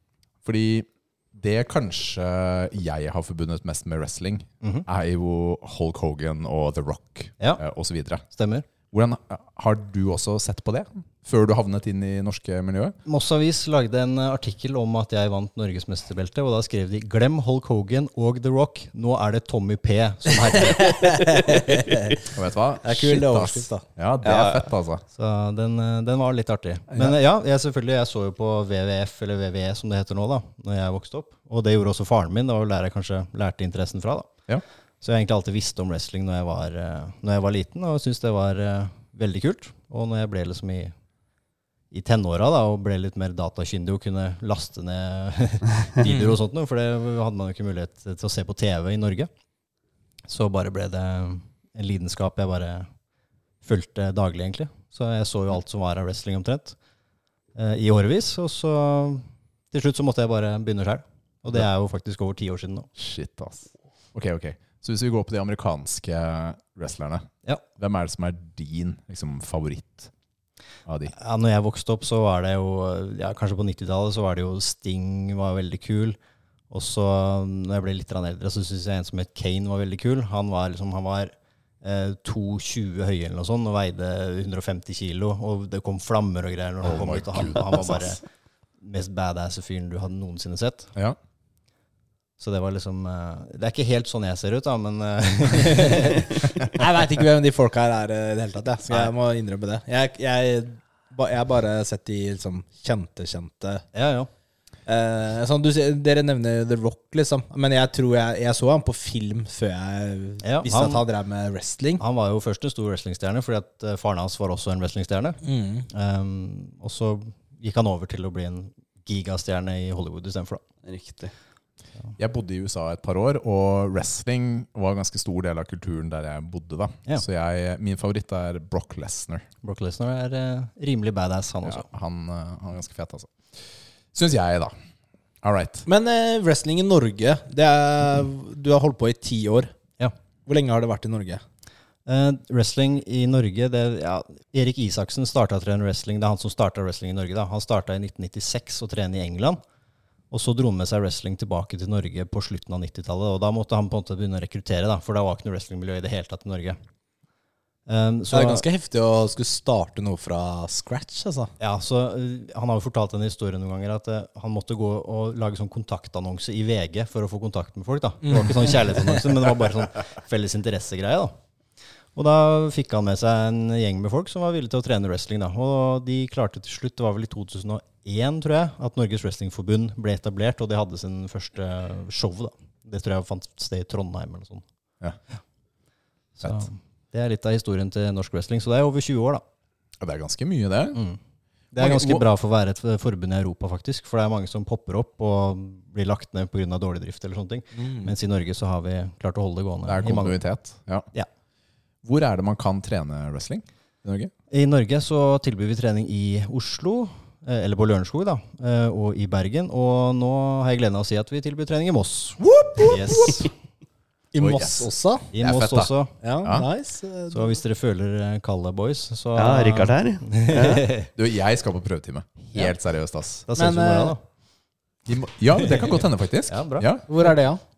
Fordi det kanskje jeg har forbundet mest med wrestling, Mhm. er jo Hulk Hogan og The Rock Ja. eh, og så videre Stemmer. Hvordan eh, Har du også sett på det før du havnet inn i norske miljøet? Moss Avis lagde en eh, artikkel om at jeg vant norgesmesterbelte, og da skrev de 'Glem Hulk Hogan og The Rock, nå er det Tommy P som herjer'. Og vet du hva? Det er kul Shit, ass. overskrift, da. Ja, det er fett, altså. Så den, eh, den var litt artig. Men eh, ja, jeg selvfølgelig, jeg så jo på WWF, eller VVE som det heter nå, da når jeg vokste opp. Og det gjorde også faren min. Det var jo der jeg kanskje lærte interessen fra. da. Ja. Så jeg egentlig alltid visste om wrestling når jeg var, eh, når jeg var liten, og syntes det var eh, veldig kult. Og når jeg ble liksom i, i tenåra da, og ble litt mer datakyndig og kunne laste ned videoer og sånt noe, for det hadde man jo ikke mulighet til å se på TV i Norge. Så bare ble det en lidenskap jeg bare fulgte daglig, egentlig. Så jeg så jo alt som var av wrestling omtrent eh, i årevis. Og så til slutt så måtte jeg bare begynne sjøl. Og det er jo faktisk over ti år siden nå. Shit, ass. Ok, ok. Så hvis vi går på de amerikanske wrestlerne, Ja. hvem er det som er din liksom, favoritt av de? Ja, når jeg vokste opp, så var det jo ja, Kanskje på 90-tallet så var det jo Sting var veldig kul. Og så, når jeg ble litt grann eldre, så syntes jeg en som het Kane var veldig kul. Han var liksom, han var eh, 2,20 høy eller noe sånt og veide 150 kilo, og det kom flammer og greier når han Oh kom my ut. Og han, God. han var bare mest badass fyren du hadde noensinne sett. Eh, Ja. Så det var liksom eh, Det er ikke helt sånn jeg ser ut, da, men eh, Jeg veit ikke hvem de folka her er eh, i det hele tatt, jeg. så jeg må innrømme det. Jeg, jeg, ba- jeg har bare sett de liksom kjente-kjente ja, ja. eh, sånn, du, sier- Dere nevner The Rock, liksom. Men jeg tror jeg, jeg så han på film før jeg Ja, visste han- at han drev med wrestling. Han var jo først en stor wrestlingstjerne, fordi at eh, faren hans var også en wrestlingstjerne. Mm. Um, og så gikk han over til å bli en gigastjerne i Hollywood istedenfor. da. Riktig. Jeg bodde i USA et par år, og wrestling var en ganske stor del av kulturen der jeg bodde. da. Ja. Så jeg, min favoritt er Brock Lesnar. Brock Lesnar er eh, rimelig badass, han Ja, også. han, eh, han er ganske fet, altså. Syns jeg, da. All right. Men eh, wrestling i Norge, det er, du har holdt på i ti år. Ja. Hvor lenge har det vært i Norge? Eh, wrestling i Norge det, ja, Erik Isaksen starta Trend Wrestling. Det er han som starta wrestling i Norge. da. Han starta i 1996 og trener i England. Og så dro han med seg wrestling tilbake til Norge på slutten av 90-tallet. Og da måtte han på en måte begynne å rekruttere, da, for da var ikke noe wrestlingmiljø i det hele tatt i Norge. Um, Så det er ganske heftig å skulle starte noe fra scratch, altså. Ja, så eh, Han har jo fortalt denne historien noen ganger at eh, han måtte gå og lage sånn kontaktannonse i VG for å få kontakt med folk. da. Det var ikke sånn kjærlighetsannonse, men det var bare sånn felles interessegreie. da. Og da fikk han med seg en gjeng med folk som var villige til å trene wrestling. da. Og de klarte til slutt, det var vel i 2001, tror jeg, at Norges Wrestlingforbund ble etablert, og de hadde sin første eh, show. da. Det tror jeg fant sted i Trondheim eller noe sånt. Ja. Så det er litt av historien til norsk wrestling. Så det er over 20 år, da. Ja, Det er ganske mye, det. Mm, Det er Mange- ganske hvor- bra for å være et forbund i Europa, faktisk. For det er mange som popper opp og blir lagt ned pga. dårlig drift eller sånne ting. Mens i Norge så har vi klart å holde det gående. Det er i, mange. kontinuitet. Ja. Ja. Hvor er det man kan trene wrestling i Norge? I Norge så tilbyr vi trening i Oslo, eh, eller på Lørenskog, da, eh, og i Bergen. Og nå har jeg gleden av å si at vi tilbyr trening i Moss. Yes. I Oi, Moss yes. også. I Det er Moss fett, da. også. Ja, Ja. nice. Eh, Så hvis dere føler eh, kallet, boys, så Ja, Rikard her. Du, jeg skal på prøvetime. Helt seriøst, ass. Da Men, ses vi i morgen, eh, da. Vi må- Ja, det kan godt hende, faktisk. Ja, bra. Hvor er det, da?